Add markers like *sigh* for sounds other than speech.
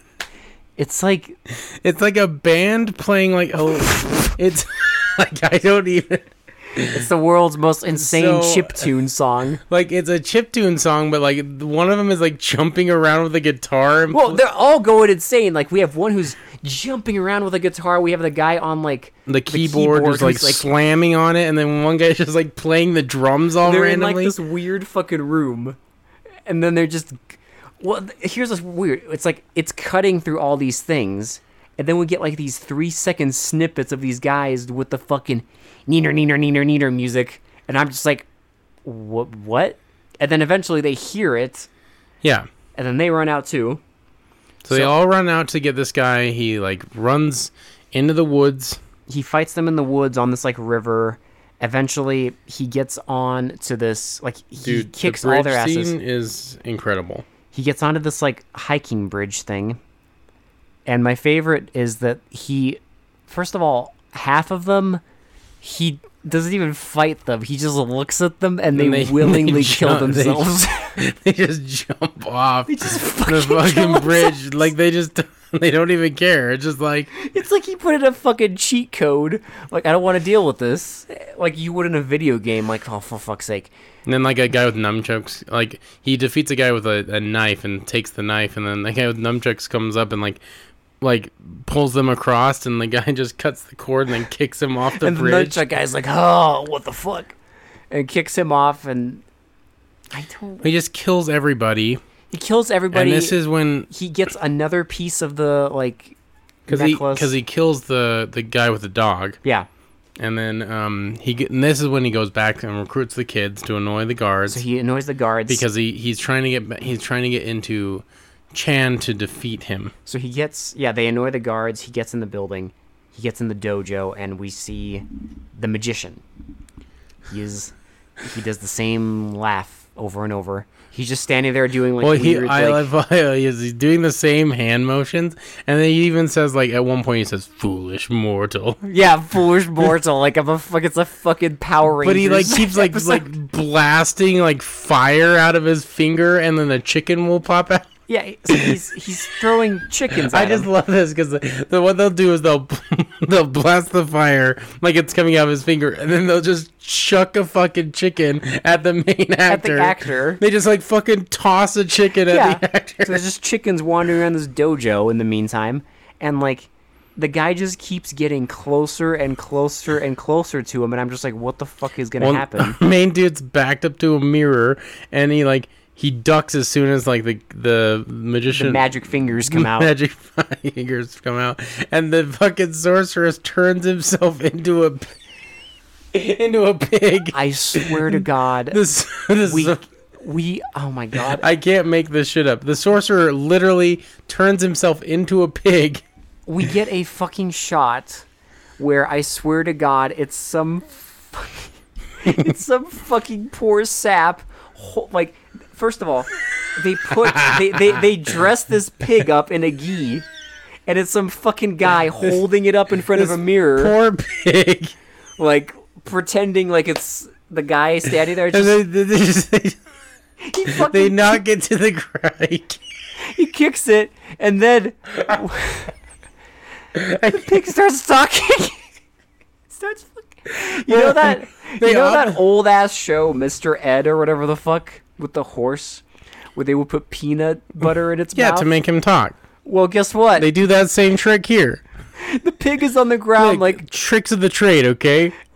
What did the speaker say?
It's like *laughs* it's like a band playing like oh it's like I don't even It's the world's most insane So- *laughs* chip tune song. Like it's a chiptune song, but like one of them is like jumping around with a guitar. And Well, they're all going insane. Like we have one who's jumping around with a guitar. We have the guy on like the keyboard is who's, like, slamming on it, and then one guy's just like playing the drums all they're in randomly. like this weird fucking room, and then they're just. Well, th- here's what's weird. It's like it's cutting through all these things, and then we get like these three second snippets of these guys with the fucking neener neener neener neener music, and I'm just like, what what? And then eventually they hear it, yeah. and then they run out too. So, they So- all run out to get this guy. He like runs into the woods. he fights them in the woods on this like river. Eventually, he gets on to this like he Dude, kicks the bridge all their asses. scene is incredible. He gets onto this like hiking bridge thing, and my favorite is that he, first of all, half of them, he doesn't even fight them. He just looks at them and they, And they- *laughs* they willingly kill jump- they themselves. *laughs* *laughs* they just jump off just the fucking kill fucking themselves. bridge. Like they just *laughs* they don't even care. It's just like It's like he put in a fucking cheat code. Like I don't want to deal with this. Like you would in a video game. Like oh for fuck's sake. and then like a guy with nunchucks. Like he defeats a guy with a, a knife and takes the knife, and then the guy with nunchucks comes up and like like pulls them across, and the guy *laughs* just cuts the cord and then kicks him off the and the bridge. nunchuck guy's like, "Oh, what the fuck?" and kicks him off, and I don't. he just kills everybody, He kills everybody. and this is when he gets another piece of the like because he necklace. because he kills the the guy with the dog, yeah. and then um he get- and this is when he goes back and recruits the kids to annoy the guards. So he annoys the guards because he he's trying to get ba- he's trying to get into Chan to defeat him. So he gets yeah. They annoy the guards. He gets in the building. He gets in the dojo, and we see the magician. He is. He does the same laugh over and over. He's just standing there doing like Well, he weird, I like, love *laughs* he's he's doing the same hand motions, and then he even says like at one point he says "foolish mortal," *laughs* yeah, foolish mortal. like I'm a fuck. It's a fucking Power Rangers. but he like keeps like *laughs* episode. like blasting like fire out of his finger, and then the chicken will pop out. Yeah, so he's he's throwing chickens. At I just him. love this because the, the, what they'll do is they'll *laughs* they'll blast the fire like it's coming out of his finger, and then they'll just chuck a fucking chicken at the main actor. at the actor. They just like fucking toss a chicken at Yeah, the actor. so there's just chickens wandering around this dojo in the meantime, and like the guy just keeps getting closer and closer and closer to him, and I'm just like, what the fuck is gonna Well, *laughs* happen? Main dude's backed up to a mirror, and he like he ducks as soon as like the the magician The magic fingers come out. magic *laughs* fingers come out, and the fucking sorceress turns himself into a into a pig. *laughs* I swear to God, *laughs* This this we we oh my God, I can't make this shit up. The sorcerer literally turns himself into a pig. we get a fucking shot where I swear to God, it's some fucking, *laughs* it's some fucking poor sap. ho- Like, first of all, they put they, they they dress this pig up in a gi, and it's some fucking guy holding it up in front of a mirror, Poor pig. *laughs* like pretending like it's the guy standing there. And Just they, they, they, just- they, he they fucking knock it to the *laughs* ground. He can't- he kicks it, *laughs* and then the pig starts talking. *laughs* starts fucking. You *laughs* know that? They You know all- that old ass show, Mr. Ed or whatever the fuck, with the horse, where they would put peanut butter in its Yeah, mouth. to make him talk. well, guess what? They do that same trick *laughs* here. the pig is on the ground, like, tricks of the trade, okay?